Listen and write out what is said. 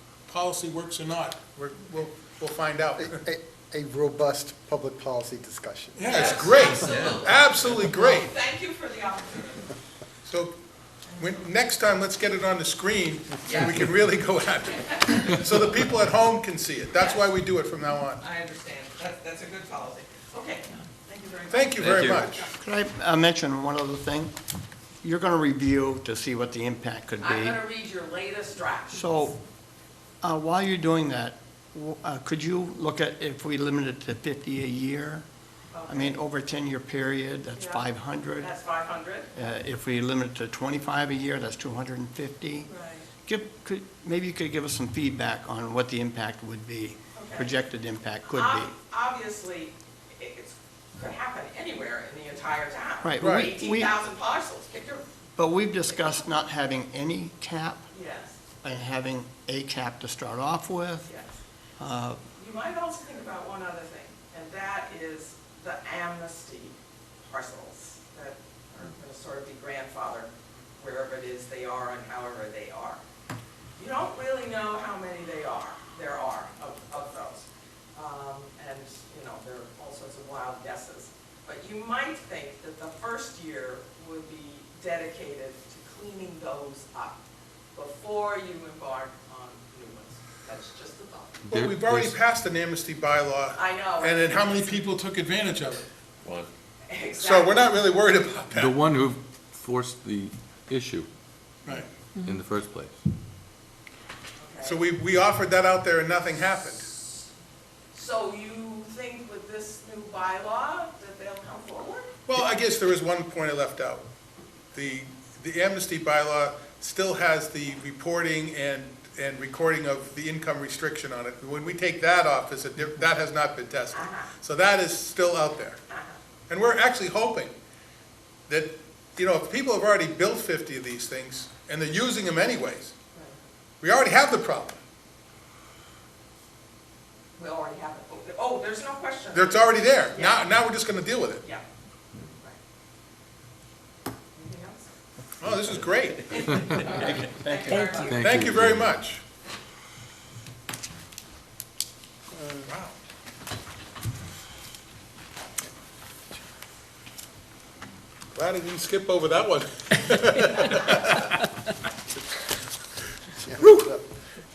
policy works or not, we're, we'll, we'll find out. A, a robust public policy discussion. Yeah, it's Yes, great, absolutely. absolutely great. area. Thank you for the opportunity. So, when, next time, let's get it on the screen, so we can really go at it. So the people at home can see it. That's why we do it from now on. I understand. That's, that's a good policy. Okay, thank you very much. Thank you very Thank you. much. Could I uh, mention one other thing? You're going to review to see what the impact could I'm be. gonna read your latest draft. So uh, while you're doing that, w- uh, could you look at if we limit it to 50 a year? I mean, over a 10-year period, that's Yeah. 500. That's five hundred. Uh, If we limit it to 25 a year, that's 250. Give, could, maybe you could give us some feedback on what the impact would be, Okay. projected impact could be. Ob- Obviously, it, it's, could happen anywhere in the entire town. Right, Right. we- Eighteen we- thousand parcels, pick your, But we've discussed not having any cap yes, and having a cap to start off with. yes. Uh, You might also think about one other thing, and that is the amnesty parcels that are going to sort of be grandfathered wherever it is they are and however they are. You don't really know how many they are, there are of, of those. Um, and, you know, there are all sorts of wild guesses. But you might think that the first year would be dedicated to cleaning those up before you embark on new ones. That's just a thought. Well, There- we've already there's- passed an amnesty bylaw, I know. and then how many people took advantage of it? One. Exactly. So we're not really worried about The that. one who forced the issue Right. in the first place. Okay. So we, we offered that out there and nothing happened. So you think with this new bylaw that they'll come forward? Uh-huh. Well, I guess there is one point I left out. The, the amnesty bylaw still has the reporting and, and recording of the income restriction on it. When we take that off, it's a, diff- that has not been tested. So that is still out there. And we're actually hoping that, you know, if people have already built fifty of these things, and they're using them anyways, we already have the problem. We already have it. Oh, Oh, there's no question. It's already there. Now, now we're just gonna deal with it. Yeah. Right. Anything else? Oh, this is great. Thank you. very much. Thank you very much. Uh, Wow. Glad I didn't skip over that one. Yeah, so